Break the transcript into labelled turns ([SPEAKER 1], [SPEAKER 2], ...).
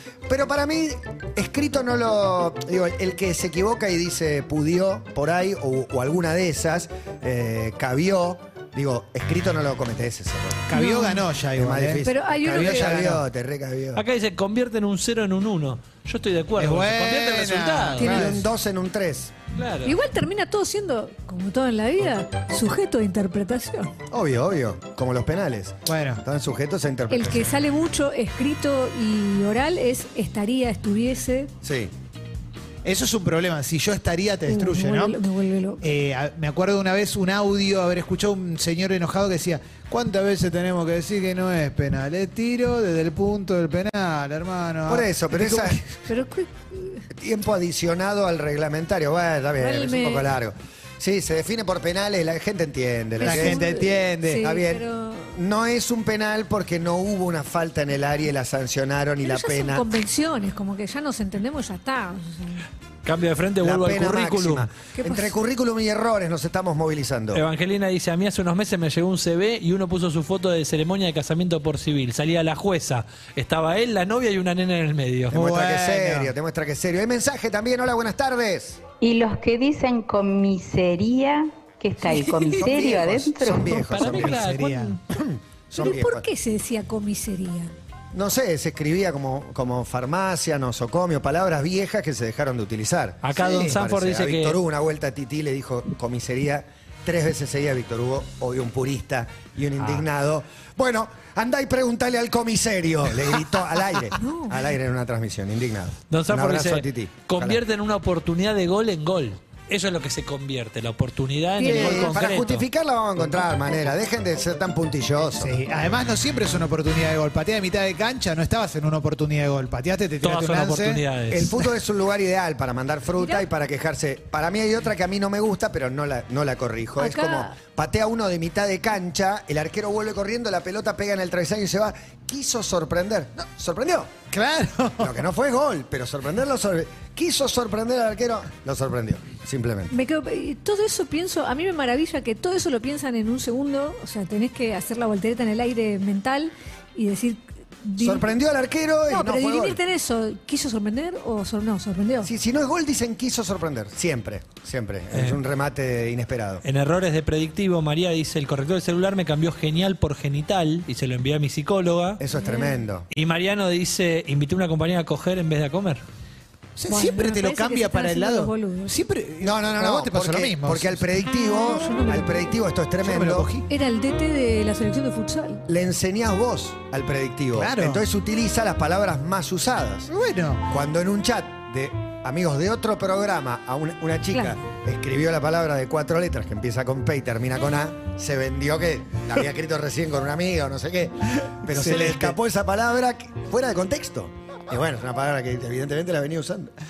[SPEAKER 1] Pero para mí, escrito no lo. Digo, el que se equivoca y dice pudió por ahí o, o alguna de esas, eh, cabió. Digo, escrito no lo cometés ese error.
[SPEAKER 2] Cabió ganó ya
[SPEAKER 1] Es más
[SPEAKER 2] igual. ¿eh?
[SPEAKER 1] difícil.
[SPEAKER 3] Pero hay uno
[SPEAKER 1] Cabió,
[SPEAKER 3] que-
[SPEAKER 1] ya vio, te recabió.
[SPEAKER 4] Acá dice, convierten un 0 en un 1. Yo estoy de acuerdo.
[SPEAKER 2] Es
[SPEAKER 4] Convierte el
[SPEAKER 2] buena.
[SPEAKER 4] resultado.
[SPEAKER 1] Tiene
[SPEAKER 2] Claro.
[SPEAKER 1] un 2 en un 3.
[SPEAKER 4] Claro.
[SPEAKER 3] Igual termina todo siendo, como todo en la vida, sujeto de interpretación.
[SPEAKER 1] Obvio, obvio. Como los penales.
[SPEAKER 2] Bueno,
[SPEAKER 1] Están sujetos a
[SPEAKER 3] El
[SPEAKER 1] interpretación.
[SPEAKER 3] que sale mucho escrito y oral es estaría, estuviese.
[SPEAKER 1] Sí.
[SPEAKER 2] eso es un problema. Si yo estaría, te
[SPEAKER 3] Uh,
[SPEAKER 2] destruye,
[SPEAKER 3] me
[SPEAKER 2] ¿no?
[SPEAKER 3] vuelve lo- me vuelve loco.
[SPEAKER 2] Eh, a- me acuerdo una vez un audio, haber escuchado un señor enojado que decía, ¿cuántas veces tenemos que decir que no es penal? Es tiro desde el punto del penal, hermano.
[SPEAKER 1] Por eso, pero
[SPEAKER 2] Es como-
[SPEAKER 1] esa
[SPEAKER 3] Pero ¿qué-
[SPEAKER 1] tiempo adicionado al reglamentario. Bueno, está bien,
[SPEAKER 3] Igual
[SPEAKER 1] es
[SPEAKER 3] me-
[SPEAKER 1] un poco largo. Sí, se define por penales, la gente entiende.
[SPEAKER 2] La
[SPEAKER 1] que-
[SPEAKER 2] gente entiende.
[SPEAKER 3] Sí,
[SPEAKER 1] Está bien.
[SPEAKER 3] pero-
[SPEAKER 1] No es un penal porque no hubo una falta en el área y la sancionaron y
[SPEAKER 3] pero
[SPEAKER 1] la
[SPEAKER 3] ya
[SPEAKER 1] pena.
[SPEAKER 3] son convenciones, como que ya nos entendemos, ya está. O sea,
[SPEAKER 4] Cambio de frente,
[SPEAKER 1] La
[SPEAKER 4] vuelvo al
[SPEAKER 1] pena
[SPEAKER 4] currículum.
[SPEAKER 1] máxima.
[SPEAKER 3] ¿Qué
[SPEAKER 1] Entre
[SPEAKER 3] pasó?
[SPEAKER 1] currículum y errores nos estamos movilizando.
[SPEAKER 4] Evangelina dice, a mí hace unos meses me llegó un CV y uno puso su foto de ceremonia de casamiento por civil. Salía la jueza, estaba él, la novia y una nena en el medio.
[SPEAKER 1] Te muestra que es
[SPEAKER 2] Bueno.
[SPEAKER 1] serio, te muestra que es serio. Hay mensaje también. Hola, buenas tardes.
[SPEAKER 5] Y los que dicen comisería, que está el comisario
[SPEAKER 1] Son viejos,
[SPEAKER 5] adentro.
[SPEAKER 1] Son viejos,
[SPEAKER 4] Para
[SPEAKER 1] son
[SPEAKER 4] mí,
[SPEAKER 1] viejos.
[SPEAKER 4] claro,
[SPEAKER 2] Sería.
[SPEAKER 4] ¿cuán-
[SPEAKER 1] son
[SPEAKER 3] ¿Pero
[SPEAKER 1] viejos.
[SPEAKER 3] por qué se decía comisaría?
[SPEAKER 1] No sé, se escribía como, como farmacia, nosocomio, palabras viejas que se dejaron de utilizar.
[SPEAKER 4] Acá Don
[SPEAKER 1] me
[SPEAKER 4] Sanford
[SPEAKER 1] parece.
[SPEAKER 4] dice
[SPEAKER 1] A
[SPEAKER 4] que-
[SPEAKER 1] Víctor Hugo una vuelta a Tití le dijo comisaría tres veces seguía a Víctor Hugo, obvio un purista y
[SPEAKER 4] Ah.
[SPEAKER 1] un indignado. Bueno, andá y pregúntale al comisario, le gritó al aire, al aire en una transmisión, indignado.
[SPEAKER 4] Don
[SPEAKER 1] Un
[SPEAKER 4] Sanford
[SPEAKER 1] abrazo
[SPEAKER 4] dice,
[SPEAKER 1] a Tití. Ojalá.
[SPEAKER 4] convierte en una oportunidad de gol en gol. Eso es lo que se convierte, la oportunidad en el
[SPEAKER 1] Eh,
[SPEAKER 4] gol concreto.
[SPEAKER 1] para justificarla vamos a encontrar manera, dejen de ser tan puntillosos.
[SPEAKER 2] Sí, además no siempre es una oportunidad de gol. Patea de mitad de cancha, no estabas en una oportunidad de gol. Pateaste, te
[SPEAKER 4] Todas
[SPEAKER 2] tiraste
[SPEAKER 4] son
[SPEAKER 2] un lance.
[SPEAKER 4] oportunidades.
[SPEAKER 1] El fútbol es un lugar ideal para mandar fruta
[SPEAKER 3] Mirá.
[SPEAKER 1] y para quejarse. Para mí hay otra que a mí no me gusta, pero no la, no la corrijo. Es
[SPEAKER 3] Acá-
[SPEAKER 1] como patea uno de mitad de cancha, el arquero vuelve corriendo, la pelota pega en el travesaño y se va. Quiso sorprender. No, sorprendió.
[SPEAKER 2] Claro.
[SPEAKER 1] Lo que no fue gol, pero sorprenderlo sorpre- Quiso sorprender al arquero, lo sorprendió, simplemente.
[SPEAKER 3] Me quedo- y todo eso pienso, a mí me maravilla que todo eso lo piensan en un segundo, o sea, tenés que hacer la voltereta en el aire mental y decir... dir-
[SPEAKER 1] Sorprendió al arquero y
[SPEAKER 3] No,
[SPEAKER 1] no,
[SPEAKER 3] pero
[SPEAKER 1] fue gol.
[SPEAKER 3] dirimirte en eso, ¿quiso sorprender o sor- no? ¿Sorprendió?
[SPEAKER 1] Si, si no es gol, dicen quiso sorprender. Siempre, siempre. Es un remate inesperado.
[SPEAKER 4] En errores de predictivo, María dice, el corrector del celular me cambió genial por genital y se lo envié a mi psicóloga.
[SPEAKER 1] Eso es tremendo.
[SPEAKER 4] Y Mariano dice, invité a una compañera a coger en vez de a comer.
[SPEAKER 2] O sea,
[SPEAKER 3] Bueno,
[SPEAKER 2] siempre
[SPEAKER 3] me
[SPEAKER 2] te lo
[SPEAKER 3] parece que se
[SPEAKER 2] cambia
[SPEAKER 3] están
[SPEAKER 2] para el
[SPEAKER 3] haciendo
[SPEAKER 2] lado.
[SPEAKER 3] los boludos.
[SPEAKER 2] Siempre.
[SPEAKER 1] No, no, no,
[SPEAKER 2] A
[SPEAKER 1] no.
[SPEAKER 2] vos te pasó
[SPEAKER 1] porque,
[SPEAKER 2] lo mismo.
[SPEAKER 1] Porque al
[SPEAKER 2] Ah,
[SPEAKER 1] predictivo, al predictivo, esto es
[SPEAKER 2] me lo
[SPEAKER 1] tremendo.
[SPEAKER 2] cogí.
[SPEAKER 3] Era el DT de la selección de futsal.
[SPEAKER 1] le enseñás vos al predictivo.
[SPEAKER 2] Claro.
[SPEAKER 1] Entonces utiliza las palabras más usadas.
[SPEAKER 2] Bueno.
[SPEAKER 1] Cuando en un chat de amigos de otro programa a una, una chica escribió la palabra de cuatro letras que empieza con P y termina con A, se vendió que la había escrito recién con una amiga o no sé qué, pero se le
[SPEAKER 2] Excelente.
[SPEAKER 1] escapó esa palabra que- fuera de contexto. Y bueno, es una palabra que evidentemente la venía usando.